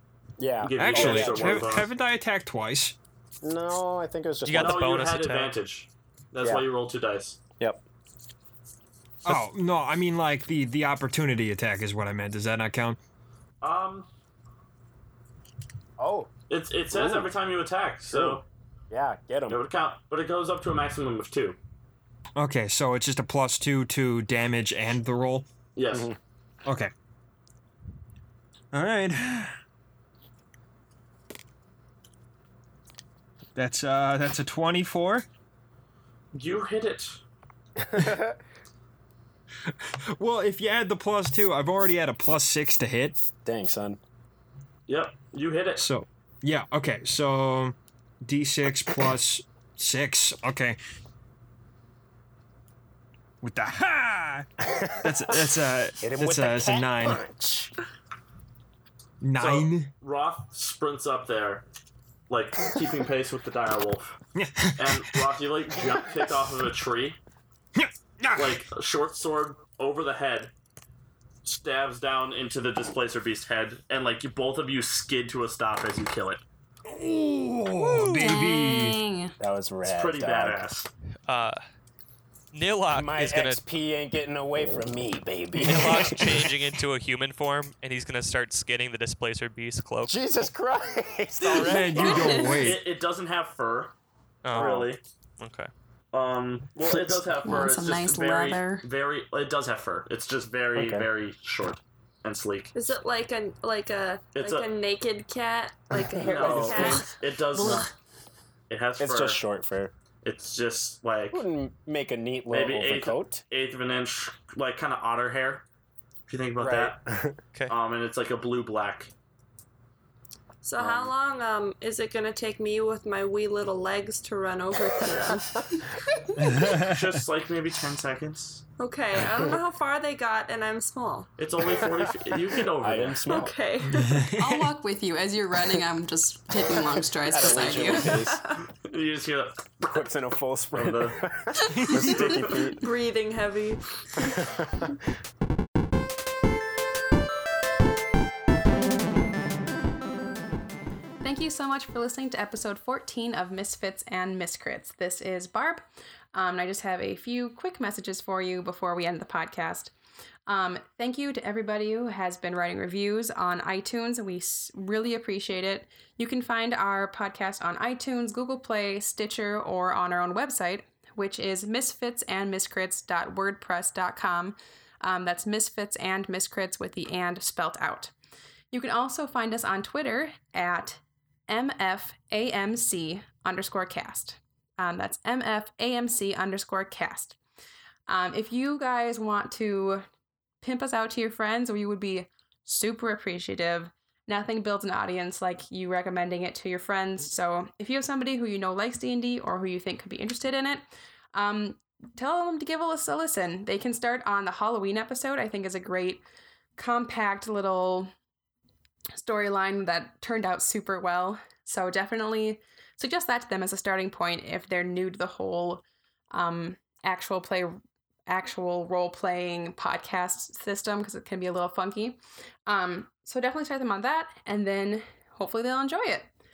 yeah. Oh, give Actually, you an yeah, extra yeah. one have, bonus. haven't I attacked twice? No, I think it was just. You got one- no, the bonus you had attack. advantage. That's Yeah. why you roll two dice. Yep. Oh no, I mean like the the opportunity attack is what I meant. Does that not count? Um, Oh, It, it says Ooh. every time you attack, so yeah. Get it him. would count. But it goes up to a maximum of two. Okay, so it's just a plus two to damage and the roll. Yes. Mhm. Okay. All right. That's uh that's a 24. You hit it. Well, if you add the plus 2, I've already had a plus 6 to hit. Dang, son. Yep. You hit it. So, yeah, okay. So d6 plus 6. Okay. With the ha. That's that's a Hit that's him with a, the that's a cat 9. punch. 9. Roth sprints up there, like keeping pace with the dire wolf. And Roth, you like jump kick off of a tree, like a short sword over the head, stabs down into the displacer beast head, and like you, both of you skid to a stop as you kill it. Ooh, baby. Dang. That was rad. It's pretty dog. badass. Uh, Nilok My is gonna XP ain't getting away from me, baby. Nilok's changing into a human form, and he's gonna start skinning the displacer beast cloak. Jesus Christ! Man, Already. you don't wait. It, it doesn't have fur, Oh, really. Okay. Um, well, it does have Well, fur. it's It's some just nice very, leather. very. It does have fur. It's just very, Okay. very short and sleek. Is it like a like a It's like a- a, naked cat, like a hairless No, cat? it does. Blech. It has fur. It's just short fur. It's just like Wouldn't make a neat little Maybe eight- overcoat. eighth of an inch, like kind of otter hair. If you think about Okay. that, um, and it's like a blue black. So how long um is it gonna take me with my wee little legs to run over to them? just like maybe ten seconds. Okay, I don't know how far they got, and I'm small. It's only forty. feet. You get over I there. am small. Okay. I'll walk with you. As you're running, I'm just taking long strides At a beside you. leisurely pace. You just hear Quick's in a full the, sprint. the With sticky feet. Breathing heavy. Thank you so much for listening to episode 14 of Misfits and Miscrits. This is Barb, um, and I just have a few quick messages for you before we end the podcast. Um, thank you to everybody who has been writing reviews on iTunes. We s- really appreciate it. You can find our podcast on iTunes, Google Play, Stitcher, or on our own website, which is misfitsandmiscrits.wordpress.com. Um, that's misfits and miscrits with the and spelt out. You can also find us on Twitter at MFAMC underscore cast. Um, that's MFAMC underscore cast. Um, if you guys want to pimp us out to your friends, we would be super appreciative. Nothing builds an audience like you recommending it to your friends. So if you have somebody who you know likes D&D or who you think could be interested in it, um, tell them to give us a listen. They can start on the Halloween episode. I think is a great compact little storyline that turned out super well. So definitely suggest that to them as a starting point if they're new to the whole um, actual play, actual role playing podcast system because it can be a little funky. Um, so definitely start them on that, and then hopefully they'll enjoy it.